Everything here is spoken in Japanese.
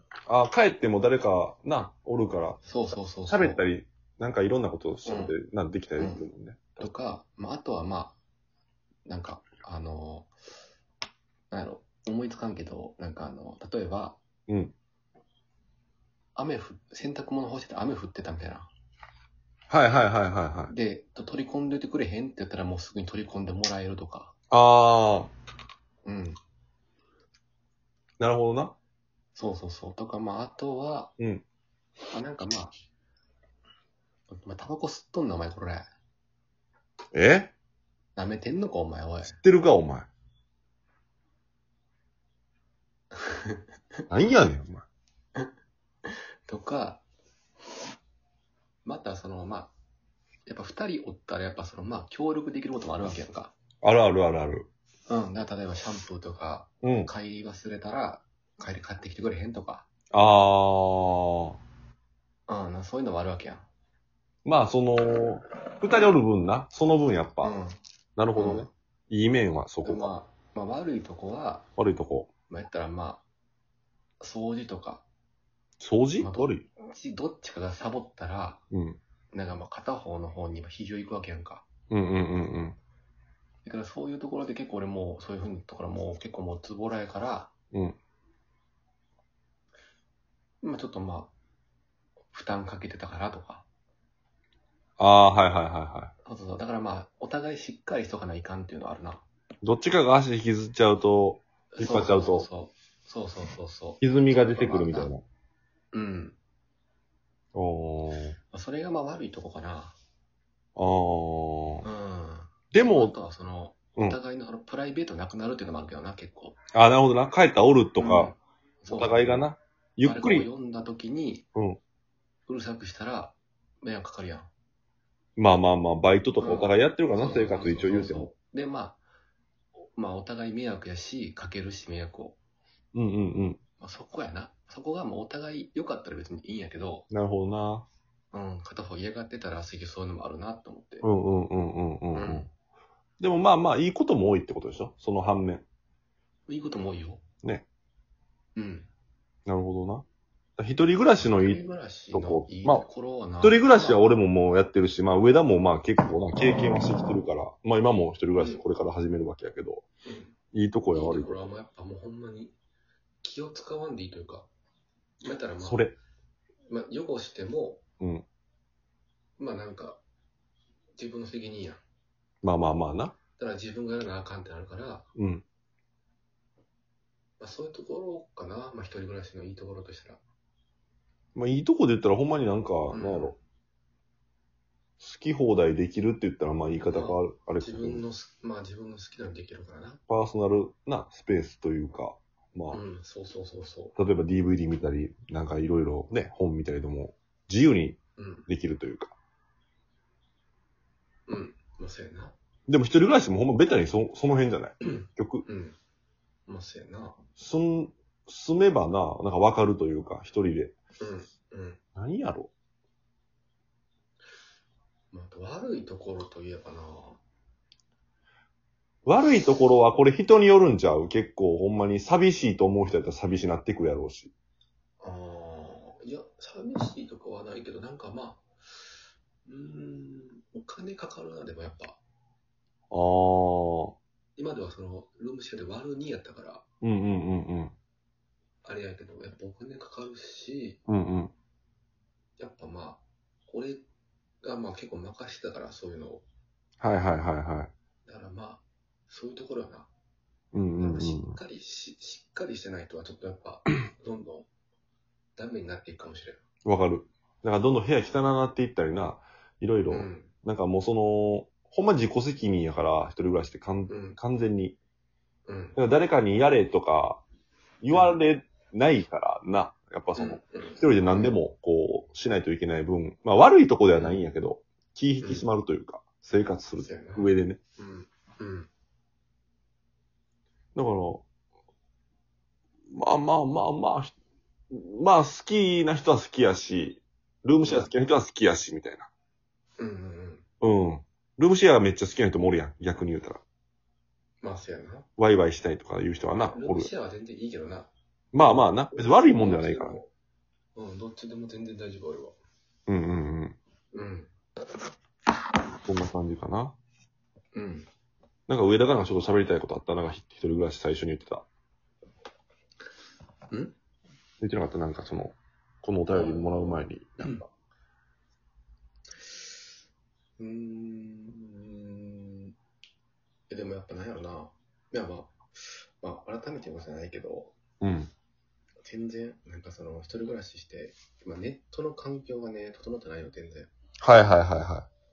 あ、帰っても誰か、な、おるから、そうそうそうそう。喋ったり、なんかいろんなことをしって、なんできたりするもんね。とか、まああとはまあ、なんか、あの、なんやろ、思いつかんけど、なんかあの、例えば、うん雨ふ、洗濯物干してて雨降ってたみたいな。はいはいはいはいはい。で、と取り込んでてくれへんって言ったらもうすぐに取り込んでもらえるとか。あうん。ー、なるほどな。そうそうそう。とか、まあ、あとは、うんまあ、なんかまあ、まあ、タバコ吸っとんな、お前、これ。え舐めてんのか、お前、おい。知ってるか、お 前。何やねん、お前。とか、また、その、まあ、やっぱ二人おったら、やっぱその、まあ、協力できることもあるわけやんか。あるあるあるある。うん。だから例えば、シャンプーとか、うん。買い忘れたら、帰り買ってきてくれへんとか。あー。うん。なそういうのもあるわけやん。まあ、その、二人おる分な。その分やっぱ。うん。なるほどね。いい面はそでこか。まあ、まあ、悪いとこは、悪いとこ。まあ、言ったら、まあ、掃除とか、掃除まあ悪い。どっちかがサボったら、うん。なんかまあ片方の方に比重いくわけやんか。うんうんうんうん。だからそういうところで結構俺もうそういうふうなところもう結構もうズボラやから、うん。まあちょっとまあ、負担かけてたからとか。あー、はいはいはいはそうそうそう。だからまあ、お互いしっかりしとかないかんっていうのはあるな。い。どっちかが足引きずっちゃうと、引っ張っちゃうとそうそうそうそうそうそうそう歪みが出てくるみたいな。そう。うん。おー。まあそれがまあ悪いとこかな。あー。うん。であも、とはその、うんお互いのそのプライベートなくなるっていうのもあるけどな、結構。あ、なるほどな。帰ったおるとか、うんお互いが。な。ゆっく誰かりを、読んだ時に、うんるさくしたら、迷惑かかるやん。まあまあまあ、バイトとかお互いやってるからな、そう生活一応言うても。。で、まあ、まあ、お互い迷惑やし、かけるし、迷惑を。うんうんうん。まあ、そこやな。そこがもうお互い良かったら別にいいんやけど、なるほどな。うん、片方嫌がってたら、結局そういうのもあるなと思って。うんうんうんうんうんううんん。でもまあまあ、いいことも多いってことでしょその反面。いいことも多いよ。ね。うん。なるほどな。だから一人暮らしのいい、一人暮らしとこのいいまあところはな。一人暮らしは俺ももうやってるし、まあ上田もまあ結構な経験はしてきてるから、まあ今も一人暮らしこれから始めるわけやけど、いいとこやい悪いいとところはこ。もうやっぱもうほんまに気を使わんでいいというか、やったらまあ、それ。まあ、汚しても、うんまあなんか、自分の責任やん。まあまあまあな。だから自分がやらなあかんってなるから、まうん。あ、そういうところかな、まあ、一人暮らしのいいところとしたら。まあいいとこで言ったらほんまになんか、んなんやろ。好き放題できるって言ったらまあ言い方があれです自けど、分のす、まあ自分の好きなのできるからな。パーソナルなスペースというか、まうん、そうそうそうそあ、例えば DVD 見たり、なんかいろいろね、本見たりでも自由にう。うん、できるというか。うん、まあそうやな。でも一人暮らしもほんまベタにそその辺じゃない曲、うん、まあそうやな。すん、住めばな、なんかわかるというか、一人で。うん、うん。何やろまあ、あと悪いところといえばな、悪いところはこれ人によるんちゃう結構ほんまに寂しいと思う人やったら寂しなってくやろうし。ああ、いや、寂しいとかはないけど、なんかまあ、うーん、お金かかるな、でもやっぱ。あー。今ではその、ルームシェアで割る2やったから、うんうんうんうん。あれやけど、やっぱお金かかるし、うんうん。やっぱまあ、俺がまあ結構任してたから、そういうのを。はいはいはいはい。だからまあ、そういうところはな。うんうなんんかうしんっ。かりし、しっかりしてないとは、ちょっとやっ ぱ、どんどん、ダメになっていくかもしれわかる。だからどんどん部屋汚なっていったりな、いろいろ、ない。うん。なんかもうその、ほんま自己責任やから、一人暮らしってかん、うん。完全に。うんだ。から誰かにやれとか、言われないからな。やっぱその、うん、一人で何でも、こう、しないといけない分、まあ悪いとこではないんやけど、気引き締まるというか、生活するそうやな上でね。うん。うん。だから、まあまあまあまあ、ひまあ好きな人は好きやし、ルームシェア好きな人は好きやし、みたいな。うん。うん。うん。うん。ルームシェアがめっちゃ好きな人もおるやん。逆に言うたら。まあ、そうやな。ワイワイしたいとか言う人はな、ルおームる。シェアは全然いいけどな。まあまあな。別に悪いもんではないからね。うん、どっちでも全然大丈夫、俺は。うんうんうん。うん。こんな感じかな。うん。なんか上田がなんかちょっと喋りたいことあったなんかひ一人暮らし最初に言ってた。ん言ってなかったなんかその、このお便りもらう前に。なんかうーん。えでもやっぱなんやろな。いや、まあ、まあ、改めて言うことじゃないけど、うん。全然、なんかその、一人暮らしして、まあ、ネットの環境がね、整ってないよ、全然。はいはいはいはい。